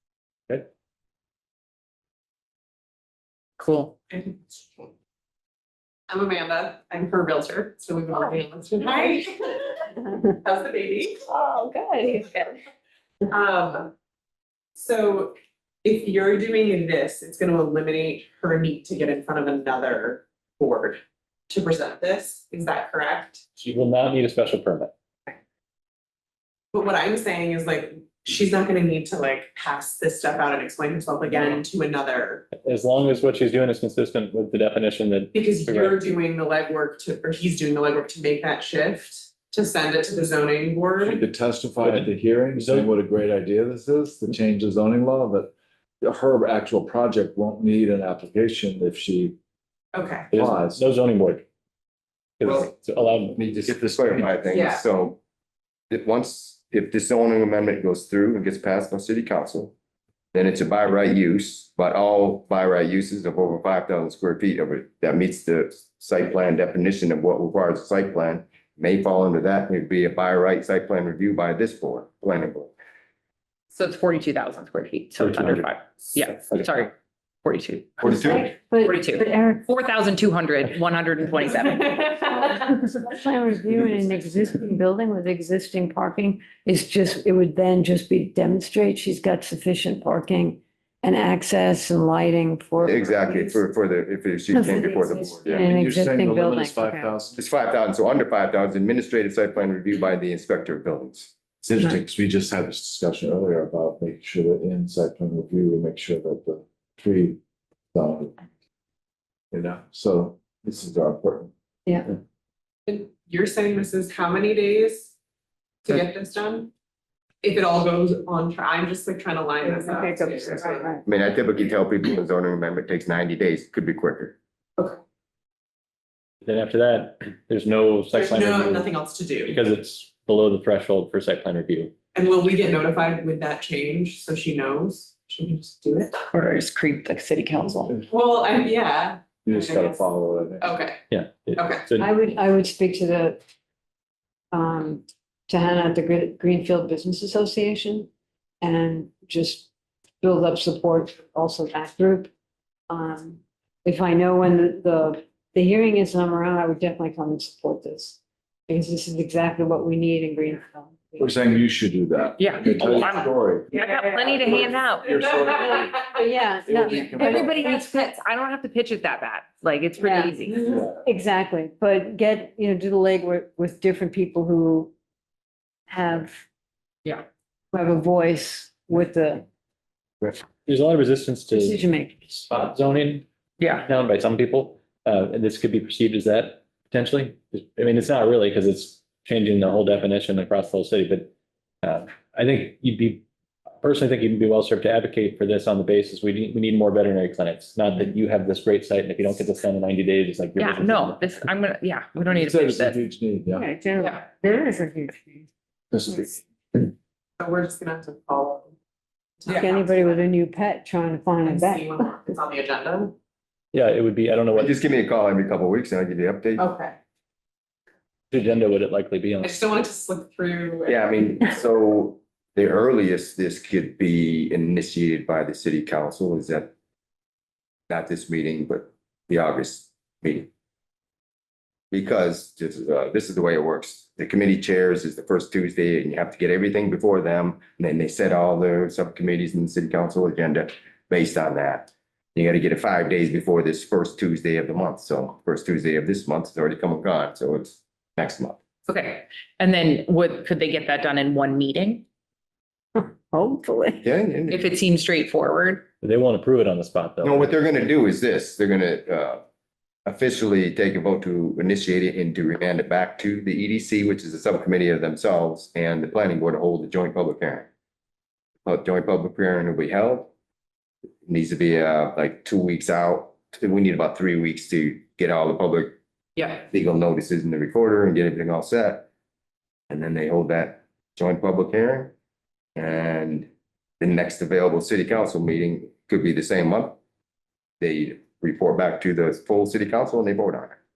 Cool. I'm Amanda. I'm her realtor, so we've already listed. Hi. How's the baby? oh, good, he's good. Um, so if you're doing this, it's gonna eliminate her need to get in front of another board to present this. Is that correct? She will not need a special permit. But what I'm saying is like, she's not gonna need to like pass this stuff out and explain herself again to another. As long as what she's doing is consistent with the definition that Because you're doing the legwork to, or he's doing the legwork to make that shift, to send it to the zoning She board. could testify at the hearing, saying what a great idea this is, to change the zoning law, but her actual project won't need an application if she Okay, there's applies. no zoning board. Because Well- it's allowed, Let me just Get this- clarify Yeah. things, so. That once, if this zoning amendment goes through and gets passed by city council. Then it's a by right use, but all by right uses of over five thousand square feet of it, that meets the site plan definition of what requires a site plan. May fall under that, and it'd be a by right site plan review by this board, planning board. So it's forty-two thousand square feet, so it's under five. Yeah, Okay. sorry, forty-two. Forty-two, But, 42. but Eric, Four thousand two hundred, one hundred and twenty-seven. site plan review in an existing building with existing parking is just, it would then just be demonstrate she's got sufficient parking and access and lighting for. exactly, for, for the, if she No, for came the before the board, existing- yeah. An And you're saying existing the limit is building, okay. Five thousand. It's five thousand, so under five thousand, administrative site plan review by the inspector of buildings. It's interesting, because we just had this discussion earlier about making sure that in site plan review, we make sure that the tree. um, You know, so this is our important. And you're saying this is how many days to get this done? If it all goes on, tra- I'm just like trying to line this up. I mean, I typically tell people the zoning amendment takes ninety days, could be quicker. then after that, there's no site There's plan no, review nothing else to do. because it's below the threshold for site plan review. And will we get notified with that change so she knows? She can just do it? Or just creep the city council. Well, I, yeah, You just gotta follow it, I think. okay, Yeah. it- okay. so I would, I would speak to the, um, to Hannah at the Gre- Greenfield Business Association and just build up support also that group. Um, if I know when the- the, the hearing is, and I'm around, I would definitely come and support this. Because this is exactly what we need in Greenfield. We're saying you should do that. Yeah. You tell your I'm- story. I got plenty to hand out. You're sort of- But Oh, yeah, no, Everybody has pets. I don't have to pitch it that bad. Like, it's Yeah. pretty easy. Exactly, but get, you know, do the legwork with different people who have. Yeah. who Have a voice with the There's a lot of resistance to decision makers. spot zoning Yeah. down by some people, uh, and this could be perceived as that potentially. I mean, it's not really because it's changing the whole definition across the whole city, but uh, I think you'd be, personally think you'd be well served to advocate for this on the basis, we need, we need more veterinary clinics. Not that you have this great site and if you don't get this done in ninety days, it's like. your Yeah, business no, isn't- this, I'm gonna, yeah, we don't need to It's a- pitch it's a this. Huge need, yeah. Yeah. There is a huge need. This is- So we're just gonna have to follow. Like anybody with a new pet trying to find a And see vet. when it's on the agenda. Yeah, it would be, I don't know what Just give me a call every couple of weeks and I'll give you an update. Okay, agenda would it likely be I on. just don't want it to slip through. Yeah, I mean, so the earliest this could be initiated by the city council is at not this meeting, but the August meeting. Because this is, uh, this is the way it works. The committee chairs is the first Tuesday and you have to get everything before them. And then they set all their subcommittees and city council agenda based on that. You gotta get it five days before this first Tuesday of the month. So first Tuesday of this month is already come and gone, so it's next month. Okay. And then would, could they get that done in one meeting? Hopefully. Yeah. and- If it seems straightforward? They won't approve it on the spot though. No, what they're gonna do is this, they're gonna uh officially take a vote to initiate it and to remand it back to the EDC, which is a subcommittee of themselves, and the planning board to hold the joint public hearing. A joint public hearing will be held. Needs to be uh like two weeks out, we need about three weeks to get all the public Yeah. legal notices in the recorder and get everything all set. And then they hold that joint public hearing. And the next available city council meeting could be the same month. They report back to the full city council and they vote on it.